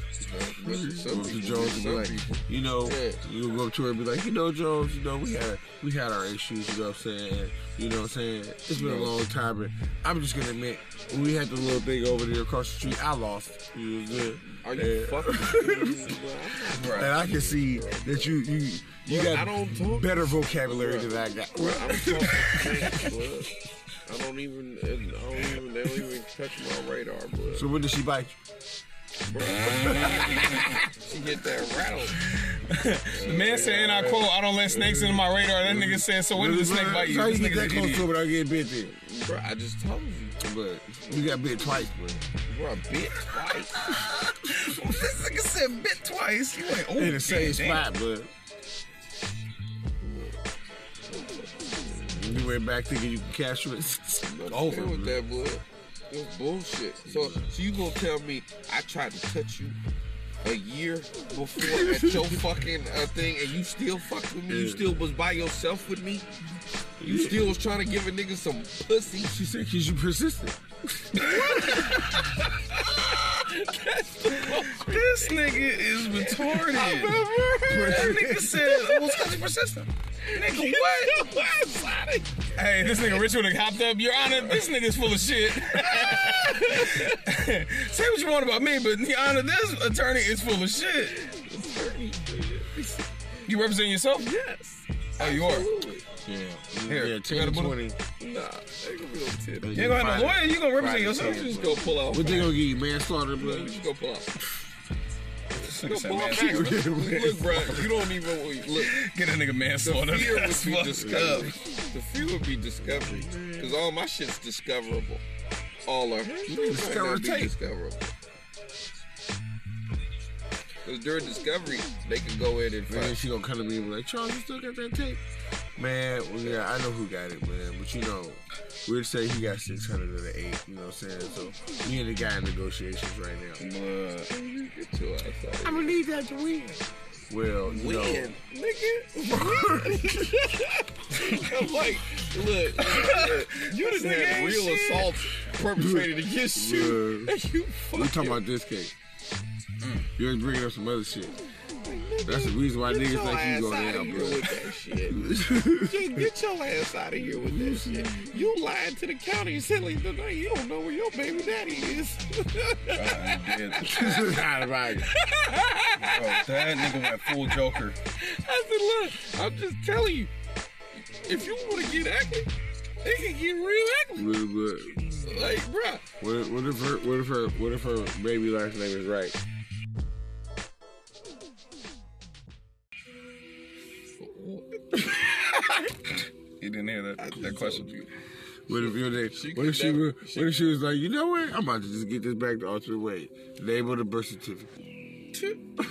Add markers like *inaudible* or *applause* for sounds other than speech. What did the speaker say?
Mr. Jones would be like, you know, you go up to her and be like, you know, Jones, you know, we had we had our issues, you know what I'm saying? You know what I'm saying? It's been a long time, and I'm just gonna admit, when we had the little thing over there across the street, I lost. You know what I'm saying? Are you and, *laughs* fucking And I can see that you you you Bro, got I don't talk- better vocabulary than I got. I don't talk shit, blood. I don't even, I don't even, they don't even touch my radar, blood. So when did she bite you? She get that rattle. The man said, and I quote, I don't let snakes into my radar. That nigga said, so when did the snake bite you? How This you get nigga's an that close to idiot. her without getting bit then? Bro, I just told you. But you got bit twice, but Bro, bit twice. *laughs* This nigga said bit twice. He went, oh, in the same damn. spot, but you went back thinking you can catch it. Over with that, blood. It's bullshit. So, so you gonna tell me I tried to touch you a year before at your fucking uh, thing, and you still fucked with me? You Yeah. still was by yourself with me? You still was trying to give a nigga some pussy? She said, "Cause you persistent." This nigga is retarded. that nigga said, "Oh, it's 'cause you persistent." Nigga, what? hey, this nigga Rich would have hopped up. Your Honor, this nigga's full of shit. Say what you want about me, but Your Honor, this attorney is full of shit. You represent yourself? Yes. Oh, you are. You Yeah, Here, yeah, you got a 10, bullet? 20. Nah, ain't gonna be no tip. You ain't gonna have no lawyer. You gonna represent Right, yourself? yeah. just go pull out. What they gonna give you, manslaughter? But You just go pull out. This Go nigga said, pull out. "Man, back, bro. Look, bro, you don't even look. Get a nigga manslaughter. fear would That's be fucked up. discovered. The fear would be discovered. Because all my shit's discoverable. All of it. discover Might not be tape. discoverable. Because during discovery, they can go in and and then find. she gonna come to me and be like, "Charles, you still got that tape?" Man, well, yeah, I know who got it, man. But you know, we'd say he got six hundred of the eight. You know what I'm saying? So me and the guy in negotiations right now. But you get to outside. I'm gonna need that to win. Well, you know, Win, nigga. *laughs* I'm like, look, look, you just had real assaults perpetrated against *laughs* you. Yeah. And you We fucking. talking about this case. Mm. You're bringing up some other shit. That's the reason why niggas think you ass going out of down, here bro. with that shit. Just get your ass out of here with that shit. You lying to the county, silly. Tonight. You don't know where your baby daddy is. *laughs* Out of *laughs* my- That nigga went full Joker. I said, look, I'm just telling you. If you want to get active, it can get real active. What what- Like, bruh. what- what if her? What if her? What if her baby last name is right? You didn't hear that, that question. What if your name? What if she? were- What if she was like, you know what? I'm about to just get this back to alternate way. Name of the birth certificate. Give